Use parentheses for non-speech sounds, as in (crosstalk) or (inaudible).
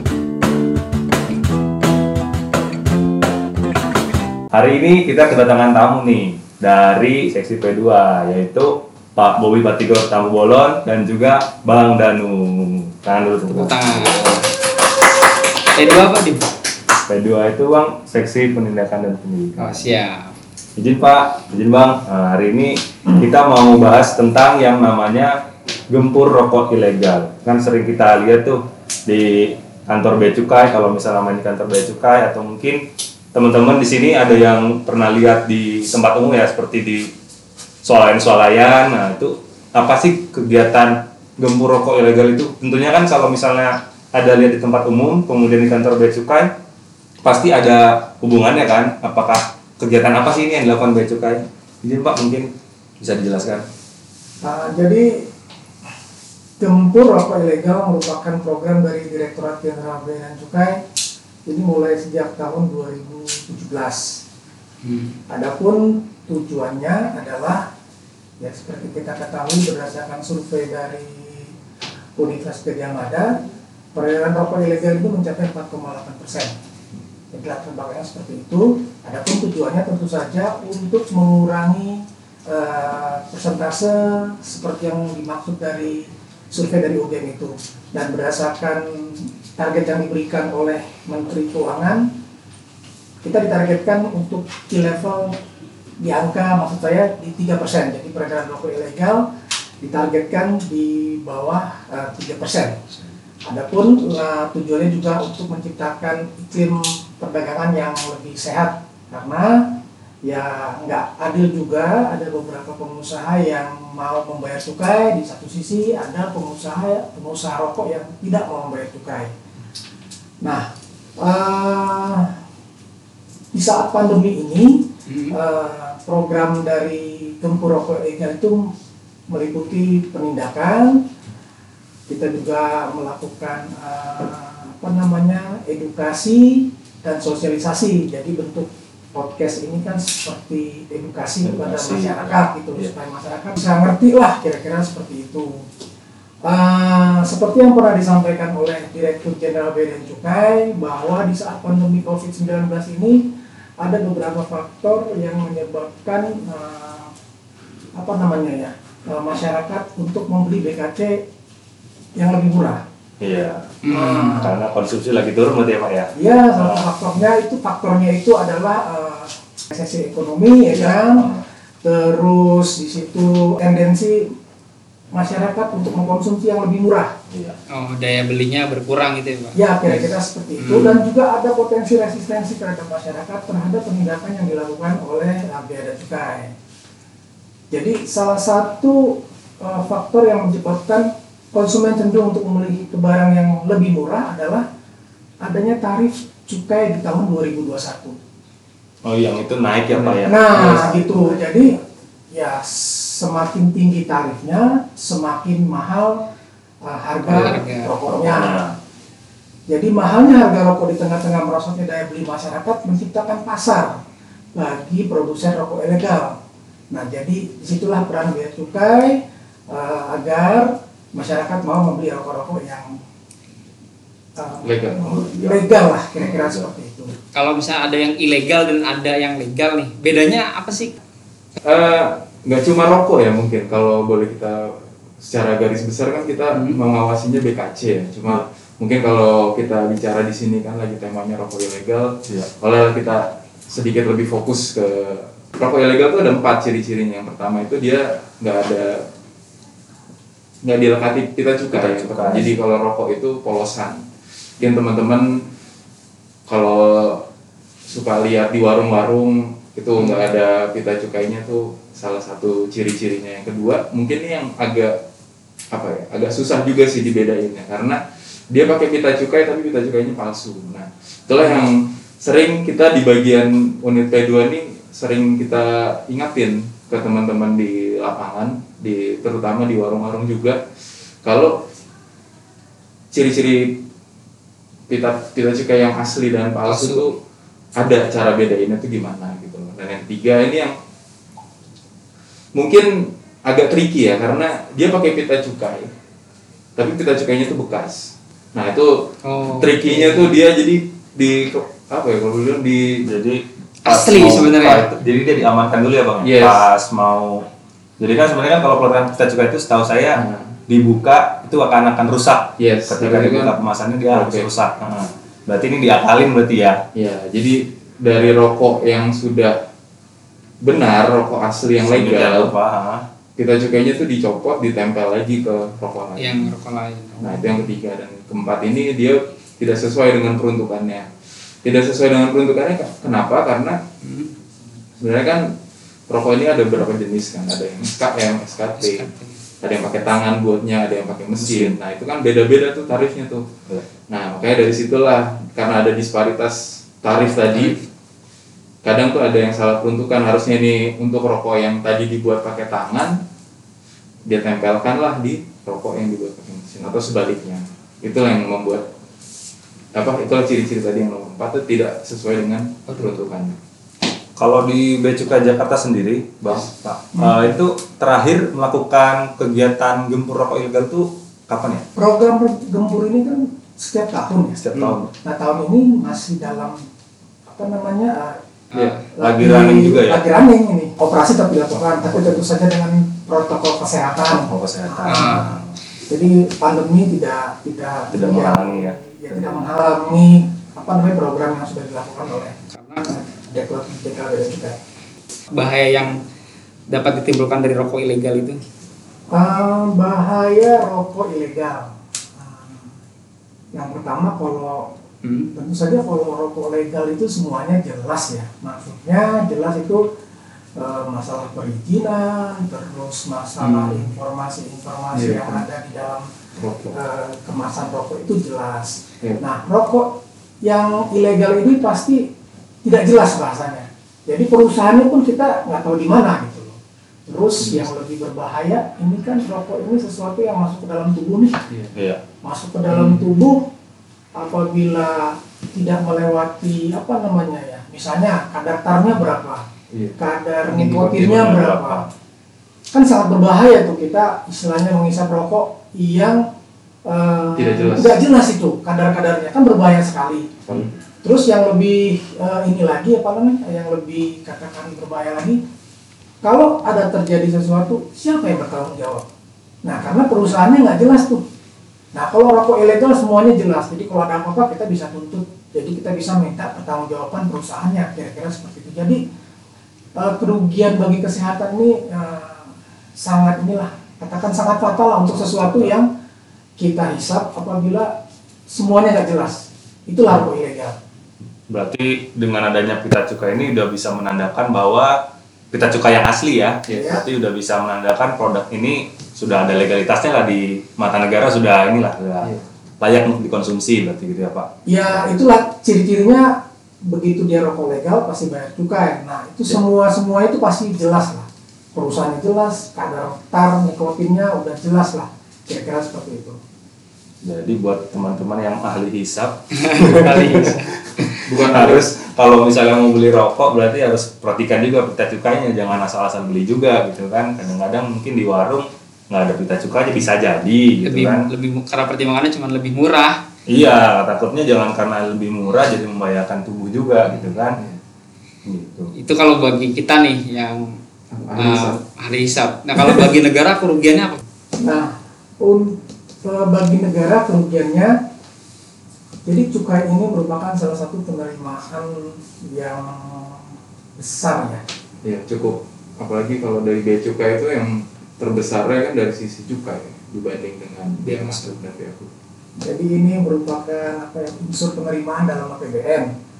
Hari ini kita kedatangan tamu nih dari seksi P2 yaitu Pak Bobi Batigor Tamu Bolon dan juga Bang Danu. Tangan dulu tepuk tangan. tangan. P2 apa di? P2 itu Bang seksi penindakan dan pendidikan. Oh siap. Izin Pak, izin Bang, Nah, hari ini kita mau bahas tentang yang namanya gempur rokok ilegal. Kan sering kita lihat tuh di kantor Bea Cukai, kalau misalnya main di kantor Bea Cukai atau mungkin teman-teman di sini ada yang pernah lihat di tempat umum ya seperti di swalayan-swalayan. Nah, itu apa sih kegiatan gempur rokok ilegal itu? Tentunya kan kalau misalnya ada lihat di tempat umum, kemudian di kantor Bea Cukai, pasti ada hubungannya kan? Apakah kegiatan apa sih ini yang dilakukan Bea Cukai? Izin Pak mungkin bisa dijelaskan. Nah, jadi Gempur Rokok Ilegal merupakan program dari Direktorat Jenderal Bea dan Cukai ini mulai sejak tahun 2017. Hmm. Adapun tujuannya adalah ya seperti kita ketahui berdasarkan survei dari Universitas Gajah Mada, peredaran rokok ilegal itu mencapai 4,8 persen. Latar belakangnya seperti itu. Adapun tujuannya tentu saja untuk mengurangi eh, persentase seperti yang dimaksud dari survei dari UGM itu. Dan berdasarkan target yang diberikan oleh Menteri Keuangan, kita ditargetkan untuk di level di angka maksud saya di 3%. Jadi peredaran rokok ilegal ditargetkan di bawah eh, 3%. Adapun eh, tujuannya juga untuk menciptakan iklim perdagangan yang lebih sehat karena ya nggak adil juga ada beberapa pengusaha yang mau membayar cukai di satu sisi ada pengusaha pengusaha rokok yang tidak mau membayar cukai. Nah, eh, di saat pandemi ini Hmm. eh, program dari Gempur Rokok Ilegal itu meliputi penindakan, kita juga melakukan eh, apa namanya edukasi dan sosialisasi. Jadi bentuk podcast ini kan seperti edukasi kepada masyarakat gitu Iya. supaya masyarakat bisa ngerti lah kira-kira seperti itu. Eh, seperti yang pernah disampaikan oleh Direktur Jenderal Bea dan Cukai bahwa di saat pandemi COVID-19 ini ada beberapa faktor yang menyebabkan eh, apa namanya ya eh, masyarakat untuk membeli BKC yang lebih murah. Iya. Hmm. Karena konsumsi lagi turun berarti ya Pak ya. Ya, salah satu faktornya itu faktornya itu adalah eh, resesi ekonomi ya kan. Terus di situ tendensi masyarakat untuk mengkonsumsi yang lebih murah. Iya. Oh daya belinya berkurang gitu ya pak? Ya, kira-kira seperti itu Hmm. dan juga ada potensi resistensi terhadap masyarakat terhadap penindakan yang dilakukan oleh uh, Bea dan Cukai. Jadi salah satu uh, faktor yang menyebabkan konsumen cenderung untuk memiliki barang yang lebih murah adalah adanya tarif cukai di tahun 2021. Oh yang itu naik ya Pak ya. Nah, gitu. Jadi ya semakin tinggi tarifnya, semakin mahal uh, harga, Harga rokoknya. Rokoknya. Jadi mahalnya harga rokok di tengah-tengah merosotnya daya beli masyarakat menciptakan pasar bagi produsen rokok ilegal. Nah, jadi di situlah peran bea cukai uh, agar masyarakat mau membeli rokok-rokok yang uh, Legal. legal lah, kira-kira seperti itu. Kalau misalnya ada yang ilegal dan ada yang legal nih, bedanya apa sih? Eh, nggak cuma rokok ya mungkin kalau boleh kita secara garis besar kan kita Hmm. mengawasinya BKC ya cuma mungkin kalau kita bicara di sini kan lagi temanya rokok ilegal Iya. kalau kita sedikit lebih fokus ke rokok ilegal itu ada empat ciri-cirinya yang pertama itu dia nggak ada nggak dilekati kita cukai, cukai. jadi kalau rokok itu polosan. Mungkin teman-teman kalau suka lihat di warung-warung itu nggak ada pita cukainya tuh salah satu ciri-cirinya. Yang kedua mungkin ini yang agak apa ya agak susah juga sih dibedainnya. Karena dia pakai pita cukai tapi pita cukainya palsu. Nah itulah yang sering kita di bagian unit P2 ini sering kita ingatin ke teman-teman di lapangan di terutama di warung-warung juga kalau ciri-ciri pita pita cukai yang asli dan palsu tuh ada cara bedainnya tuh gimana gitu loh. Dan yang ketiga ini yang mungkin agak tricky ya karena dia pakai pita cukai tapi pita cukainya tuh bekas nah itu Oh. trikinya tuh dia jadi di apa ya kalau bilang di Jadi Asli sebenarnya. Jadi dia diamankan dulu ya bang. Yes. Pas mau. Jadi kan sebenarnya kan kalau pelatihan kita juga itu setahu saya Hmm. dibuka itu akan akan rusak. Yes, Ketika dibuka kan- kemasannya dia harus Oke. rusak. Heeh. Berarti ini diakalin berarti ya. ya jadi dari rokok yang sudah benar rokok asli yang legal lupa, kita cukainya tuh dicopot ditempel lagi ke rokok lain Yang rokok lain. Nah itu yang ketiga dan keempat ini dia tidak sesuai dengan peruntukannya. Tidak sesuai dengan peruntukannya ke- kenapa? Karena Hmm. sebenarnya kan rokok ini ada beberapa jenis kan, ada yang SKM, SKT, ada yang pakai tangan buatnya, ada yang pakai mesin. Nah itu kan beda-beda tuh tarifnya tuh. Iya. Nah makanya dari situlah karena ada disparitas tarif tadi, kadang tuh ada yang salah peruntukan harusnya ini untuk rokok yang tadi dibuat pakai tangan, dia tempelkanlah di rokok yang dibuat pakai mesin atau sebaliknya. Itulah yang membuat apa itulah ciri-ciri tadi yang nomor empat itu tidak sesuai dengan peruntukannya. Kalau di Bea Cukai Jakarta sendiri, Bang, Pak, eh, itu terakhir melakukan kegiatan gempur rokok ilegal itu kapan ya? Program gempur ini kan setiap tahun ya. Setiap tahun. Nah tahun ini masih dalam apa namanya uh, Iya. Lagi running juga ya? Lagi running ini. Operasi tetap dilakukan, tapi tentu saja dengan protokol kesehatan. Protokol kesehatan. Ah. Jadi pandemi tidak tidak Tidak menghalangi ya. ya, tidak menghalangi apa namanya program yang sudah dilakukan oleh Karena Dan juga. bahaya yang dapat ditimbulkan dari rokok ilegal itu. Eh, bahaya rokok ilegal. Eh, yang pertama kalau Hmm. tentu saja kalau rokok legal itu semuanya jelas ya. Maksudnya jelas itu masalah perizinan, terus masalah Hmm. informasi-informasi Iya. yang ada di dalam Rokok. eh, kemasan rokok itu jelas. Iya. Nah, rokok yang ilegal ini pasti tidak jelas bahasanya. Jadi perusahaannya pun kita nggak tahu di mana gitu loh. Terus yang lebih berbahaya ini kan rokok ini sesuatu yang masuk ke dalam tubuh nih, Iya. masuk ke dalam tubuh apabila tidak melewati apa namanya ya, misalnya kadar tarnya berapa, Iya. kadar Nikotinnya berapa, kan sangat berbahaya tuh kita istilahnya mengisap rokok yang eh, Tidak jelas. jelas itu kadar-kadarnya kan berbahaya sekali. Terus yang lebih eh, ini lagi apa namanya? Yang lebih katakan berbahaya lagi, kalau ada terjadi sesuatu, siapa yang bertanggung jawab? Nah, karena perusahaannya nggak jelas tuh. Nah, kalau rokok ilegal semuanya jelas. Jadi kalau ada apa-apa kita bisa tuntut. Jadi kita bisa minta pertanggungjawaban perusahaannya, kira-kira seperti itu. Jadi eh, kerugian bagi kesehatan ini eh, sangat inilah, katakan sangat fatal lah untuk sesuatu yang kita hisap apabila semuanya nggak jelas. Itulah rokok ilegal. Berarti dengan adanya pita cukai ini udah bisa menandakan bahwa pita cukai yang asli ya. Yes. Berarti udah bisa menandakan produk ini sudah ada legalitasnya lah di mata negara sudah inilah sudah layak untuk dikonsumsi berarti gitu ya Pak. Ya itulah ciri-cirinya begitu dia rokok legal pasti bayar cukai. Nah itu Ya. semua semua itu pasti jelas lah. Perusahaannya jelas, kadar tar nikotinnya udah jelas lah. Kira-kira seperti itu. Jadi buat teman-teman yang ahli hisap (laughs) Kali. Bukan harus kalau misalnya mau beli rokok berarti harus perhatikan juga pita cukainya jangan asal-asal beli juga gitu kan kadang-kadang mungkin di warung nggak ada pita cukainya bisa jadi gitu lebih kan lebih karena pertimbangannya cuma lebih murah. iya takutnya jangan karena lebih murah jadi membahayakan tubuh juga gitu kan gitu Itu kalau bagi kita nih yang eh, hisap. ahli hisap. Nah kalau bagi negara kerugiannya apa? Nah un- eh, bagi negara kerugiannya, jadi cukai ini merupakan salah satu penerimaan yang besar ya. Ya cukup. Apalagi kalau dari bea cukai itu yang terbesarnya kan dari sisi cukai dibanding dengan biaya masuk dan biaya keluar. Jadi ini merupakan apa ya, unsur penerimaan dalam APBN.